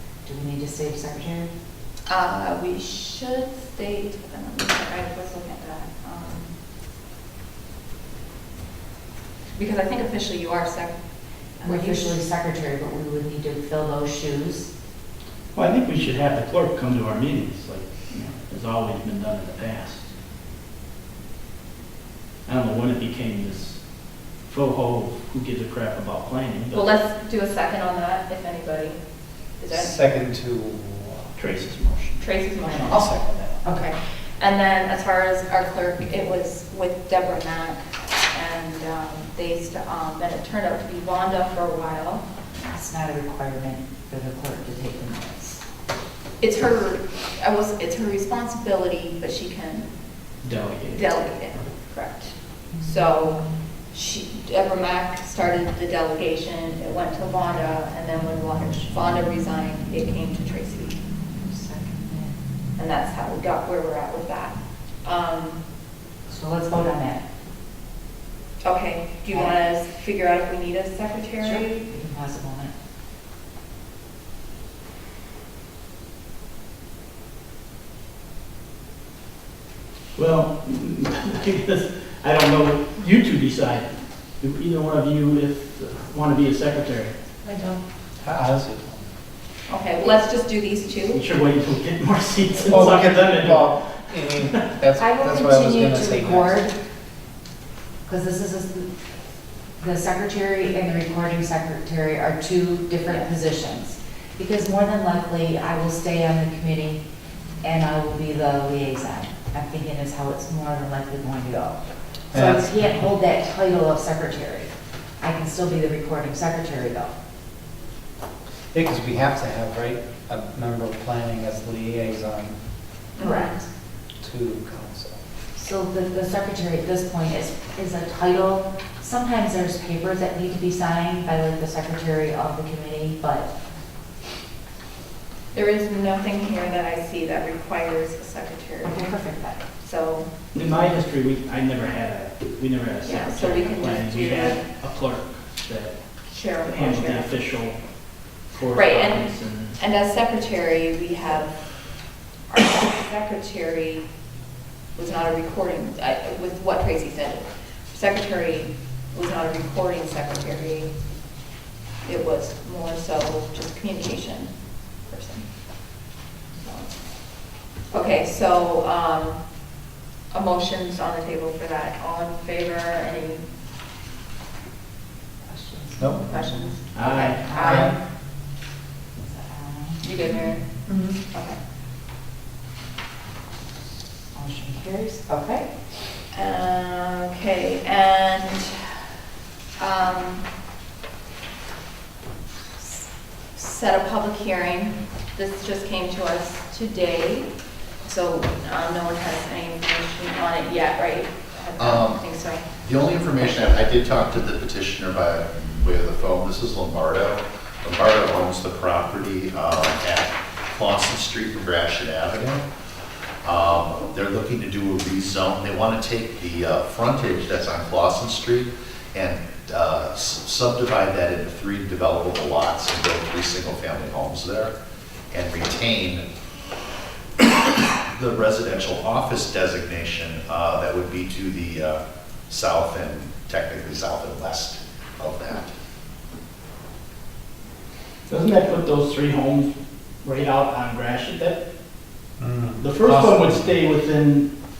Do we need to save secretary? Uh, we should state, um, I was looking at that. um, Because I think officially you are sec. We're usually secretary, but we would need to fill those shoes. Well, I think we should have the clerk come to our meetings, like, you know, has always been done in the past. I don't know when it became this faux-ho, who gives a crap about planning, Well, but let's do a second on that, if anybody. Is that Second to, Trace's motion. Tracy's motion? I'll second that. Okay. And then as far as our clerk, it was with Deborah Mack, and um, they, st- um, then it turned out to be Vonda for a while. It's not a requirement for the clerk to take the minutes. It's her, I was, it's her responsibility, but she can Delegate. delegate it, correct? So she, Deborah Mack started the delegation, it went to Vonda, and then when Vonda- Vonda resigned, it came to Tracy. Second. And that's how we got where we're at with that. Um, So let's vote on that. Okay, do you want to figure out if we need a secretary? You can pause a moment. Well, I don't know, you two decide, Do either one of you if, want to be a secretary. I don't. How how is it? Okay, well, let's just do these We two. should wait until we get more seats and Well, Oh, look suck at it that. then. Well, I mean, that's, I will that's what I was continue gonna to say record, next. because this is, a- the secretary and the recording secretary are two different Yeah. positions. Because more than likely, I will stay on the committee and I will be the liaison. I'm thinking is how it's more than likely going to go. So I That's- can't hold that title of secretary. I can still be the recording secretary though. Because we have to have, right, a member of planning as liaison Correct. to council. So the, the secretary at this point is, is a title. Sometimes there's papers that need to be signed by like the secretary of the committee, but There is nothing here that I see that requires a secretary. okay, perfect then. So, In my history, we, I never had a, we never had a Yeah, so we secretary. can When just We do had a clerk that chair and handled the co-chair. official Right, and- correspondence and. And as secretary, we have, our secretary was not a recording, I- with what Tracy said, secretary was not a recording secretary. It was more so just communication person. So, Okay, so, um, a motion's on the table for that. All in favor, any Questions? Nope. questions? Okay. Aye. Aye. Is that aye? You good, Mary? Okay. Motion carries, okay. Uh, Okay, and, um, s- set a public hearing. This just came to us today, so um, no one has any information on it yet, right? I Um, don't think so. The only information, I I did talk to the petitioner by way of the phone, this is Lombardo. Lombardo owns the property um, at Clausen Street and Gratiot Avenue. Um, They're looking to do a rezone, they want to take the uh, frontage that's on Clausen Street and uh, s- subdivide that into three developable lots and build three single-family homes there and retain the residential office designation, uh, that would be to the uh, south and technically south and west of that. Doesn't that put those three homes right out on Gratiot? That, Mm. the first one would stay within,